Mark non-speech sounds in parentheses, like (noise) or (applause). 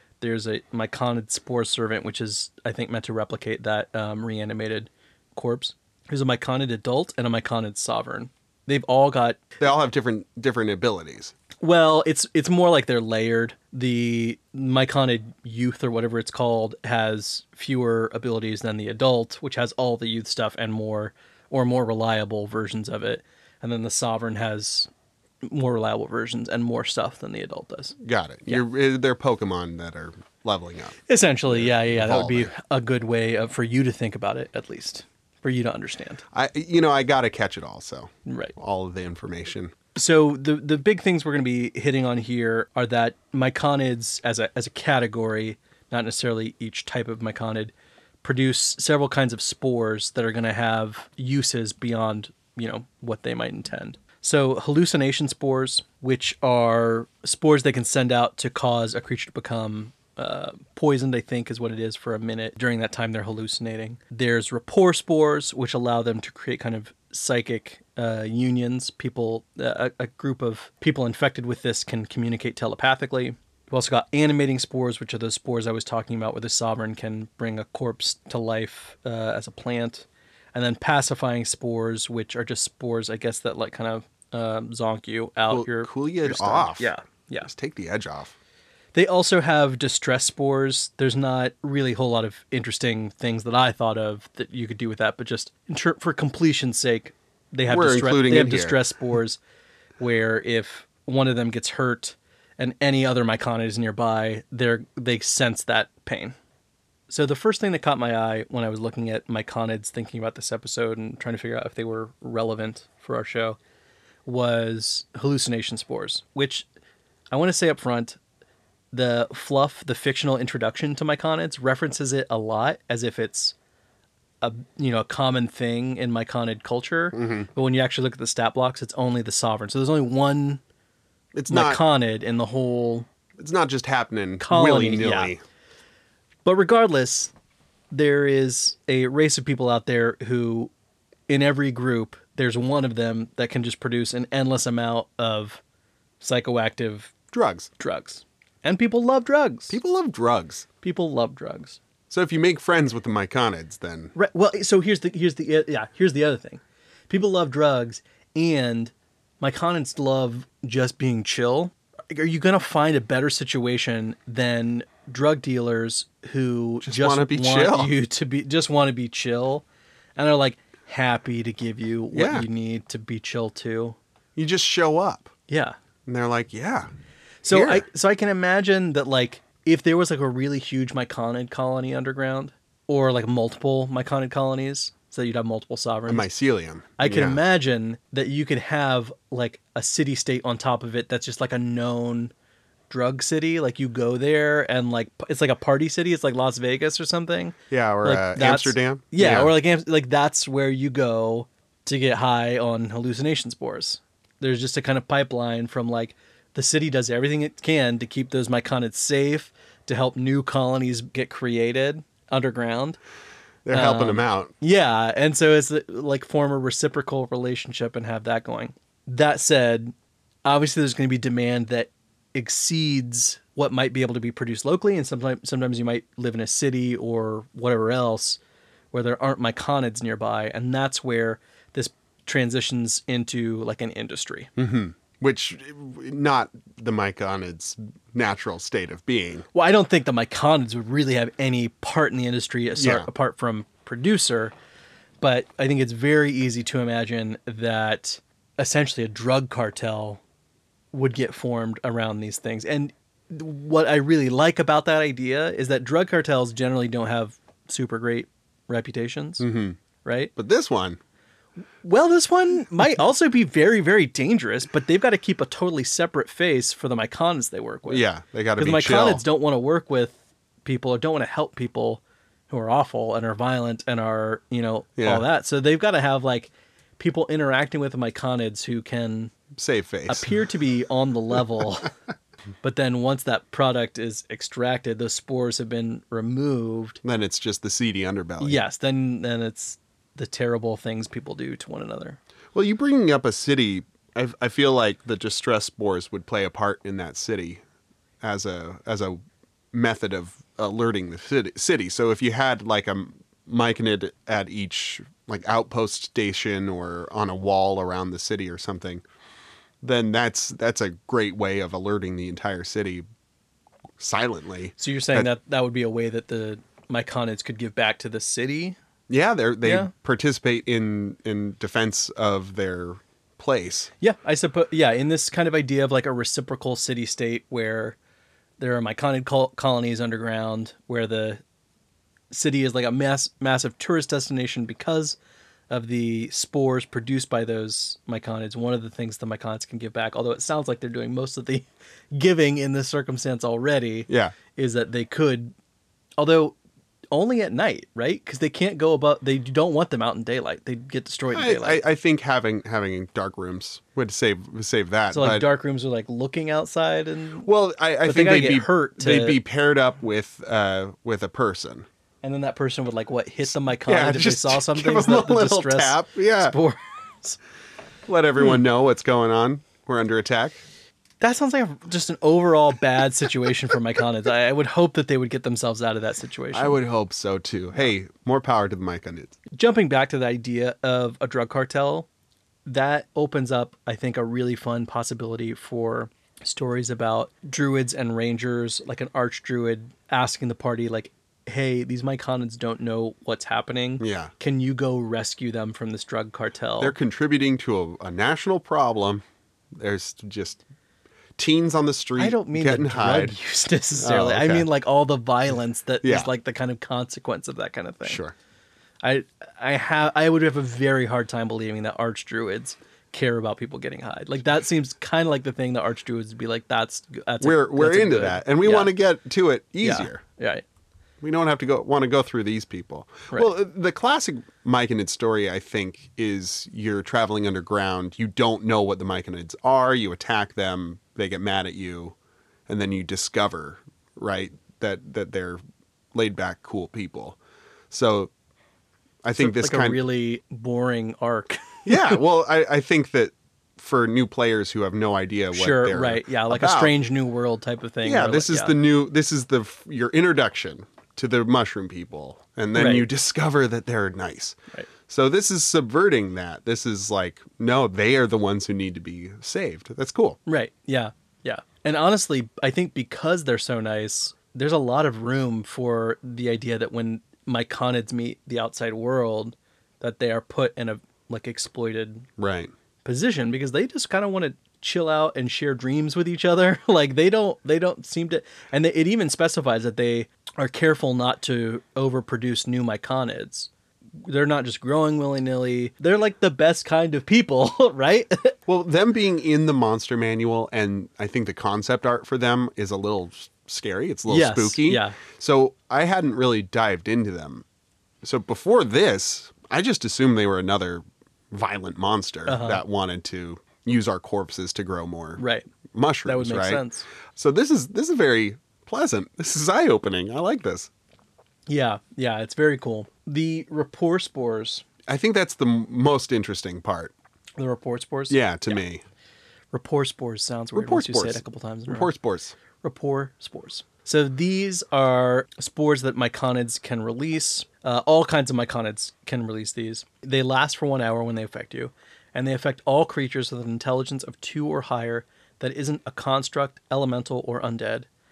There's a Myconid Spore Servant, which is, I think, meant to replicate that um, reanimated corpse. There's a Myconid Adult and a Myconid Sovereign. They've all got They all have different different abilities. Well, it's it's more like they're layered. The Myconid youth or whatever it's called has fewer abilities than the adult, which has all the youth stuff and more or more reliable versions of it. And then the sovereign has more reliable versions and more stuff than the adult does. Got it. You're, uh, they're Pokemon that are leveling up. Essentially, yeah, yeah, yeah, that would be a good way of, for you to think about it at least, for you to understand. I you know I gotta catch it all. So Right. all of the information. So the the big things we're going to be hitting on here are that myconids as a as a category, not necessarily each type of myconid, produce several kinds of spores that are going to have uses beyond, you know, what they might intend. So hallucination spores, which are spores they can send out to cause a creature to become uh, poisoned, I think is what it is for a minute. During that time, they're hallucinating. There's rapport spores, which allow them to create kind of psychic uh, unions. People, uh, a, a group of people infected with this can communicate telepathically. We've also got animating spores, which are those spores I was talking about, where the sovereign can bring a corpse to life uh, as a plant. And then pacifying spores, which are just spores, I guess, that like kind of um, zonk you out Cool, your cool you your it stomach. off. Yeah, yeah. Just take the edge off. They also have distress spores. There's not really a whole lot of interesting things that I thought of that you could do with that, but just in ter- for completion's sake, they have, We're distre- including they it have here. distress spores where if one of them gets hurt and any other myconid is nearby, they're, they sense that pain. So the first thing that caught my eye when I was looking at myconids, thinking about this episode and trying to figure out if they were relevant for our show, was hallucination spores. Which I want to say up front, the fluff, the fictional introduction to myconids references it a lot, as if it's a you know a common thing in myconid culture. But when you actually look at the stat blocks, it's only the sovereign. So there's only one It's not. myconid in the whole it's not just happening Colony, willy nilly. yeah. But regardless, there is a race of people out there who, in every group, there's one of them that can just produce an endless amount of psychoactive Drugs. drugs. And people love drugs. People love drugs. People love drugs. So if you make friends with the myconids, then Right. Well, so here's the here's the yeah here's the other thing. People love drugs, and my conants love just being chill. Are you gonna find a better situation than drug dealers who just, wanna be want chill. you to be just want to be chill, and are like happy to give you what Yeah. you need to be chill too. you just show up, Yeah. and they're like, "Yeah, So Here. I so I can imagine that like if there was like a really huge myconid colony underground or like multiple myconid colonies, so you'd have multiple a sovereigns. mycelium." I can Yeah. imagine that you could have like a city state on top of it that's just like a known drug city. Like you go there and like p- it's like a party city. It's like Las Vegas or something. Yeah, or Like, uh, that's- Amsterdam. Yeah, or like Am- like that's where you go to get high on hallucination spores. There's just a kind of pipeline from like the city does everything it can to keep those myconids safe, to help new colonies get created underground. they're um, helping them out. Yeah, and so it's uh, like form a reciprocal relationship and have that going. That said, obviously there's going to be demand that exceeds what might be able to be produced locally, and sometimes sometimes you might live in a city or whatever else where there aren't myconids nearby, and that's where this transitions into like an industry. which not the myconid's natural state of being. Well, I don't think the myconids would really have any part in the industry asar- Yeah. apart from producer, but I think it's very easy to imagine that essentially a drug cartel would get formed around these things. And what I really like about that idea is that drug cartels generally don't have super great reputations, right? But this one, Well, this one might also be very, very dangerous, but they've got to keep a totally separate face for the myconids they work with. yeah, they got to Because be my chill. colleagues don't want to work with people or don't want to help people who are awful and are violent and are you know Yeah. all that. So they've got to have like people interacting with my conids who can Save face. appear to be on the (laughs) level, but then once that product is extracted, those spores have been removed. then it's just the seedy underbelly. Yes, then then it's the terrible things people do to one another. Well, you bringing up a city, I, I feel like the distress spores would play a part in that city as a as a method of alerting the city. city. So if you had like a myconid at each like outpost station or on a wall around the city or something, then that's that's a great way of alerting the entire city silently. So you're saying that that would be a way that the my conids could give back to the city. Yeah, they they Yeah. participate in in defense of their place. Yeah, I suppose. Yeah, in this kind of idea of like a reciprocal city state where there are myconid col- colonies underground, where the city is like a mass massive tourist destination because of the spores produced by those myconids. One of the things the myconids can give back, although it sounds like they're doing most of the (laughs) giving in this circumstance already, Yeah. is that they could, although only at night, right? Because they can't go above. They don't want them out in daylight. They get destroyed in daylight. I, I, I think having having dark rooms would save save that. So like but- dark rooms are like looking outside and Well, I, I they think gotta they'd get be hurt to- They'd be paired up with uh with a person. and then that person would like what hit the myconic Yeah, if they just saw (laughs) give something them that a the little distress tap, yeah. spores. Let Hmm. everyone know what's going on. We're under attack. (laughs) That sounds like a, just an overall bad situation for myconids. I, I would hope that they would get themselves out of that situation. I would hope so too. Hey, more power to the mic on it. Jumping back to the idea of a drug cartel, that opens up, I think, a really fun possibility for stories about druids and rangers, like an archdruid asking the party, like, hey, these myconids don't know what's happening. Yeah. Can you go rescue them from this drug cartel? They're contributing to a, a national problem. There's just teens on the street I don't mean the getting drug high. use (laughs) necessarily. Oh, I okay. mean like all the violence that is Yeah. like the kind of consequence of that kind of thing. Sure. I I have I would have a very hard time believing that archdruids care about people getting high. Like that seems kind of like the thing that archdruids would be like. That's g- that's a- We're we're that's a into good- that, and we yeah, want to get to it yeah, easier. Right. We don't have to go want to go through these people. Right. Well, the classic Myconid story, I think, is you're traveling underground. You don't know what the Myconids are. You attack them. They get mad at you, and then you discover, right, that that they're laid back, cool people. So, I think like this kind a really boring arc. yeah. Well, I, I think that for new players who have no idea (laughs) what sure. they're Right. Yeah. Like a about, strange new world type of thing. yeah where, this like- is yeah. the new this is the f- your introduction to the mushroom people and then Right. you discover that they're nice Right. so this is subverting that this is like no they are the ones who need to be saved that's cool Right. Yeah. Yeah. And honestly, I think because they're so nice, there's a lot of room for the idea that when my conids meet the outside world, that they are put in a like exploited right position because they just kind of want to chill out and share dreams with each other. (laughs) like they don't they don't seem to and they, it even specifies that they are careful not to overproduce new myconids. They're not just growing willy-nilly. They're like the best kind of people, (laughs) right? well them being in the monster manual and i think the concept art for them is a little s- scary it's a little Yes, spooky yeah. so i hadn't really dived into them so before this i just assumed they were another violent monster that wanted to use our corpses to grow more Uh-huh. right. mushrooms. That would make right? sense. So this is this is very pleasant. This is eye opening. I like this. Yeah, yeah, it's very cool. The rapport spores, I think that's the m- most interesting part. the rapport spores. Yeah, to me. rapport spores sounds weird Rapport once you say it spores. a couple times. in a row. Rapport sports. rapport spores. So these are spores that myconids can release. Uh, all kinds of myconids can release these. They last for one hour when they affect you, and they affect all creatures with an intelligence of two or higher that isn't a construct, elemental, or undead.